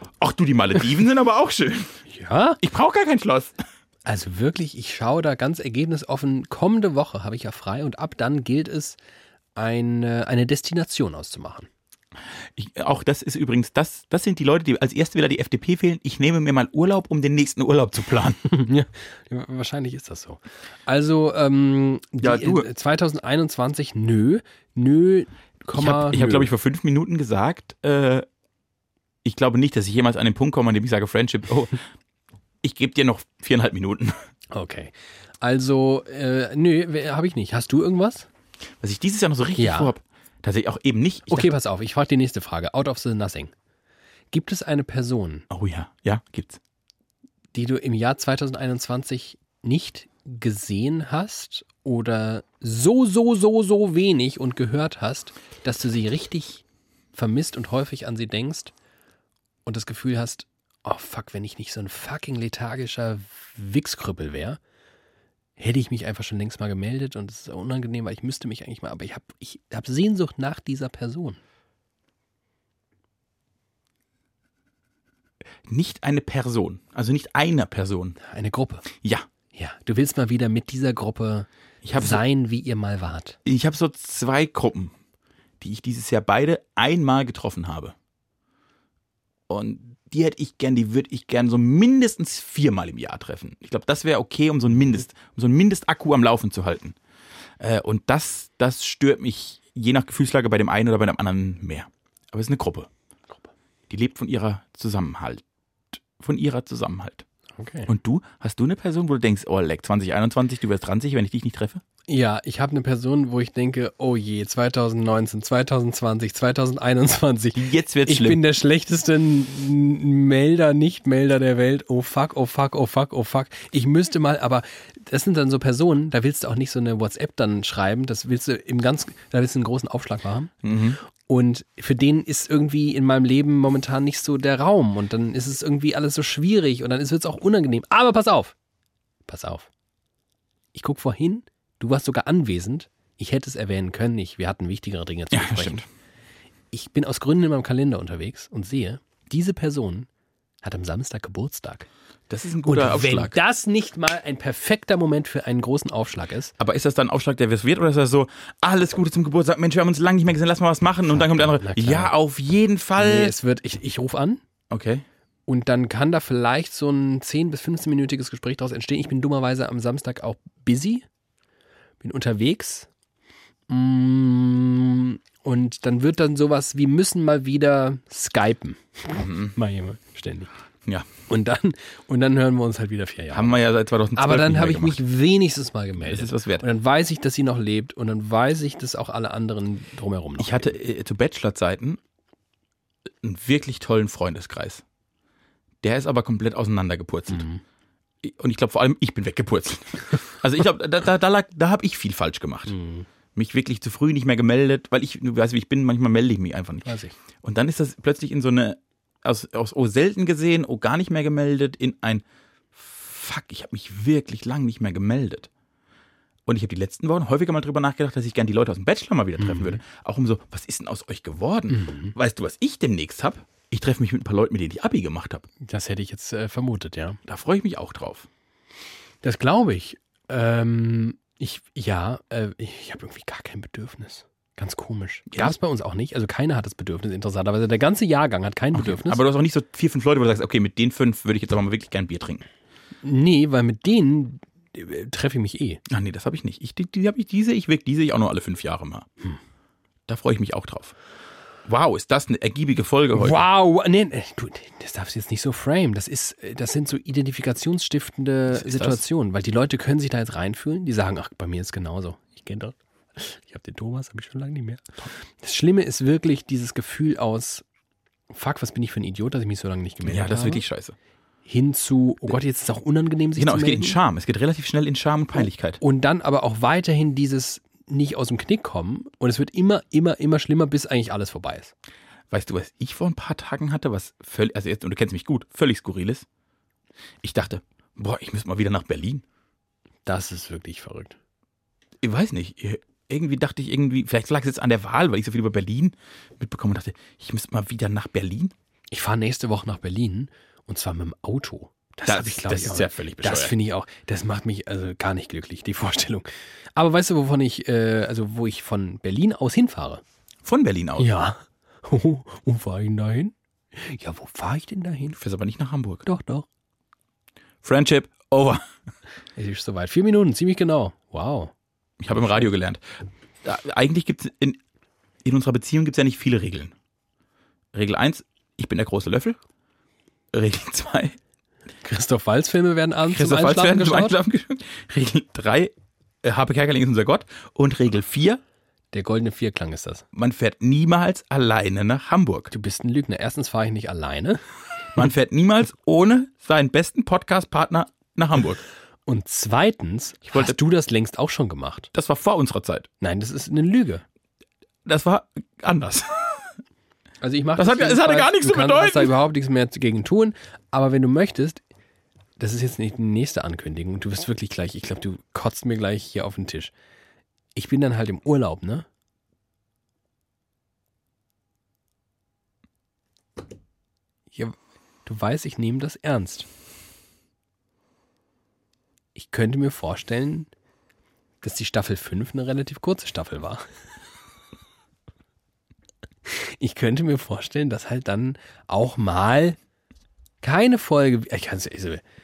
ach du, die Malediven sind aber auch schön. Ja? Ich brauche gar kein Schloss. Also wirklich, ich schaue da ganz ergebnisoffen. Kommende Woche habe ich ja frei und ab dann gilt es, eine, eine Destination auszumachen. Ich, auch das ist übrigens, das, das sind die Leute, die als erste wieder die FDP wählen. Ich nehme mir mal Urlaub, um den nächsten Urlaub zu planen. ja, wahrscheinlich ist das so. Also ähm, die, Ja, du. 2021, nö, nö, Ich Komma, habe, hab, nö. glaube ich, vor fünf Minuten gesagt, äh, ich glaube nicht, dass ich jemals an den Punkt komme, an dem ich sage, Friendship, oh, ich gebe dir noch viereinhalb Minuten. Okay. Also, äh, nö, habe ich nicht. Hast du irgendwas? Was ich dieses Jahr noch so richtig Ja. vorhab, tatsächlich auch eben nicht. Ich okay, pass auf, ich frage die nächste Frage. Out of the nothing. Gibt es eine Person, Oh ja, ja, gibt's. die du im Jahr 2021 nicht gesehen hast oder so, so, so, so wenig und gehört hast, dass du sie richtig vermisst und häufig an sie denkst und das Gefühl hast, oh fuck, wenn ich nicht so ein fucking lethargischer Wichskrüppel wäre, hätte ich mich einfach schon längst mal gemeldet und es ist unangenehm, weil ich müsste mich eigentlich mal, aber ich habe ich hab Sehnsucht nach dieser Person. Nicht eine Person, also nicht einer Person. Eine Gruppe. Ja, Ja, du willst mal wieder mit dieser Gruppe ich habe so, sein, wie ihr mal wart. ich hab so zwei Gruppen, die ich dieses Jahr beide einmal getroffen habe. Und die hätte ich gern, die würde ich gern so mindestens viermal im Jahr treffen. Ich glaube, das wäre okay, um so ein Mindest, um so ein Mindestakku am Laufen zu halten. Äh, und das, das stört mich je nach Gefühlslage bei dem einen oder bei dem anderen mehr. Aber es ist eine Gruppe. Die lebt von ihrer Zusammenhalt. Von ihrer Zusammenhalt. Okay. Und du, hast du eine Person, wo du denkst, oh leck, 2021, du wirst 20, wenn ich dich nicht treffe? Ja, ich habe eine Person, wo ich denke, oh je, 2019, 2020, 2021. Jetzt wird's Ich schlimm. bin der schlechteste N- Melder, Nicht-Melder der Welt. Oh fuck, oh fuck, oh fuck, oh fuck. Ich müsste mal, aber das sind dann so Personen, da willst du auch nicht so eine WhatsApp dann schreiben. Das willst du im ganz, da willst du einen großen Aufschlag machen. Mhm. Und für den ist irgendwie in meinem Leben momentan nicht so der Raum. Und dann ist es irgendwie alles so schwierig und dann wird es auch unangenehm. Aber pass auf. Pass auf. Ich guck vorhin, du warst sogar anwesend. Ich hätte es erwähnen können, ich, wir hatten wichtigere Dinge zu Ja, besprechen. stimmt. Ich bin aus Gründen in meinem Kalender unterwegs und sehe, diese Person hat am Samstag Geburtstag. Das ist ein Und guter wenn Aufschlag. das nicht mal ein perfekter Moment für einen großen Aufschlag ist, Aber ist das dann ein Aufschlag, der was wird? Oder ist das so, alles Gute zum Geburtstag, Mensch, wir haben uns lange nicht mehr gesehen, lass mal was machen. Und dann kommt der Na andere, klar. ja, auf jeden nee, Fall. es wird, ich, ich rufe an Okay. und dann kann da vielleicht so ein 10- bis 15-minütiges Gespräch daraus entstehen. Ich bin dummerweise am Samstag auch busy, bin unterwegs. Mm, Und dann wird dann sowas, wir müssen mal wieder skypen. Mhm. Mal jemand, ständig. Ja, Und dann, und dann hören wir uns halt wieder vier Jahre. haben wir ja seit 2012 Aber dann nicht mehr habe ich gemacht. mich wenigstens mal gemeldet. Das ist was wert. Und dann weiß ich, dass sie noch lebt und dann weiß ich, dass auch alle anderen drumherum noch. Ich hatte äh, zu Bachelor-Zeiten einen wirklich tollen Freundeskreis. Der ist aber komplett auseinandergepurzelt. Und ich glaube vor allem, ich bin weggepurzelt. Also ich glaube, da, da, da, lag- da habe ich viel falsch gemacht. Mich wirklich zu früh nicht mehr gemeldet, weil ich, du weißt, wie ich bin, manchmal melde ich mich einfach nicht. Weiß ich. Und dann ist das plötzlich in so eine, aus, aus oh selten gesehen, oh gar nicht mehr gemeldet, in ein Fuck, ich habe mich wirklich lang nicht mehr gemeldet. Und ich habe die letzten Wochen häufiger mal drüber nachgedacht, dass ich gern die Leute aus dem Bachelor mal wieder treffen würde. Auch um so, was ist denn aus euch geworden? Weißt du, was ich demnächst hab? Ich treffe mich mit ein paar Leuten, mit denen ich Abi gemacht habe. Das hätte ich jetzt äh, vermutet, ja. Da freue ich mich auch drauf. Das glaube ich. Ähm, ich, ja, äh, ich habe irgendwie gar kein Bedürfnis. Ganz komisch. Gab es bei uns auch nicht. Also keiner hat das Bedürfnis, interessanterweise. Der ganze Jahrgang hat kein Bedürfnis. Aber du hast auch nicht so vier, fünf Leute, wo du sagst, okay, mit den fünf würde ich jetzt aber mal wirklich gern Bier trinken. nee, weil mit denen äh, treffe ich mich eh. Ach nee, das habe ich nicht. Ich, die, die, hab ich, die sehe ich wirklich, die sehe ich auch nur alle fünf Jahre mal. Hm. Da freue ich mich auch drauf. Wow, ist das eine ergiebige Folge heute. Wow, nee, nee, du, das darfst du jetzt nicht so frame. Das ist, äh, das sind so identifikationsstiftende ist das? Situationen, weil die Leute können sich da jetzt reinfühlen. Die sagen, ach, bei mir ist genauso. Ich kenne das. Ich habe den Thomas, habe ich schon lange nicht mehr. Das Schlimme ist wirklich dieses Gefühl aus, fuck, was bin ich für ein Idiot, dass ich mich so lange nicht gemeldet Ja, habe. das ist wirklich scheiße. Hin zu, oh Gott, jetzt ist es auch unangenehm, sich Genau, zu es geht in melden. Oh. Scham. Es geht relativ schnell in Scham und Peinlichkeit. Und dann aber auch weiterhin dieses nicht aus dem Knick kommen. Und es wird immer, immer, immer schlimmer, bis eigentlich alles vorbei ist. Weißt du, was ich vor ein paar Tagen hatte, was völlig, also jetzt, und du kennst mich gut, völlig skurril ist? Ich dachte, boah, ich muss mal wieder nach Berlin. Das ist wirklich verrückt. Ich weiß nicht, irgendwie dachte ich irgendwie, vielleicht lag es jetzt an der Wahl, weil ich so viel über Berlin mitbekommen dachte, ich müsste mal wieder nach Berlin. Ich fahre nächste Woche nach Berlin und zwar mit dem Auto. Das- hab glaub das ist auch- ja völlig Das bescheuert. finde ich auch, das macht mich also gar nicht glücklich, die Vorstellung. Aber weißt du, wovon ich, äh, also wo ich von Berlin aus hinfahre? Von Berlin aus. Ja. wo fahre ich denn da hin? Ja, wo fahre ich denn da hin? Du fährst aber nicht nach Hamburg. Doch, doch. Friendship over. Es ist soweit. Vier Minuten, ziemlich genau. Wow. Ich habe im Radio gelernt. Da, eigentlich gibt es in, in unserer Beziehung gibt es ja nicht viele Regeln. Regel 1, ich bin der große Löffel. Regel 2, Christoph Walz-Filme werden abends Christoph zum Waltz Einschlafen werden zum geschaut. Einschlafen geschaut. Regel 3, äh, Habe Kerkeling ist unser Gott. Und Regel 4, Der goldene Vierklang ist das. man fährt niemals alleine nach Hamburg. Du bist ein Lügner. Erstens fahre ich nicht alleine Man fährt niemals ohne seinen besten Podcast-Partner nach Hamburg. und zweitens wollte- hast du das längst auch schon gemacht. Das war vor unserer Zeit. Nein, das ist eine Lüge. Das war anders. Also ich mache Das hat ja- das hatte gar nichts du zu kannst- bedeuten. Hast da überhaupt nichts mehr gegen tun. Aber wenn du möchtest, das ist jetzt nicht die nächste Ankündigung. Du wirst wirklich gleich, ich glaube, du kotzt mir gleich hier auf den Tisch. Ich bin dann halt im Urlaub, ne? Ja, du weißt, ich nehme das ernst. Ich könnte mir vorstellen, dass die Staffel 5 eine relativ kurze Staffel war ich könnte mir vorstellen, dass halt dann auch mal keine Folge, ich kann's, also,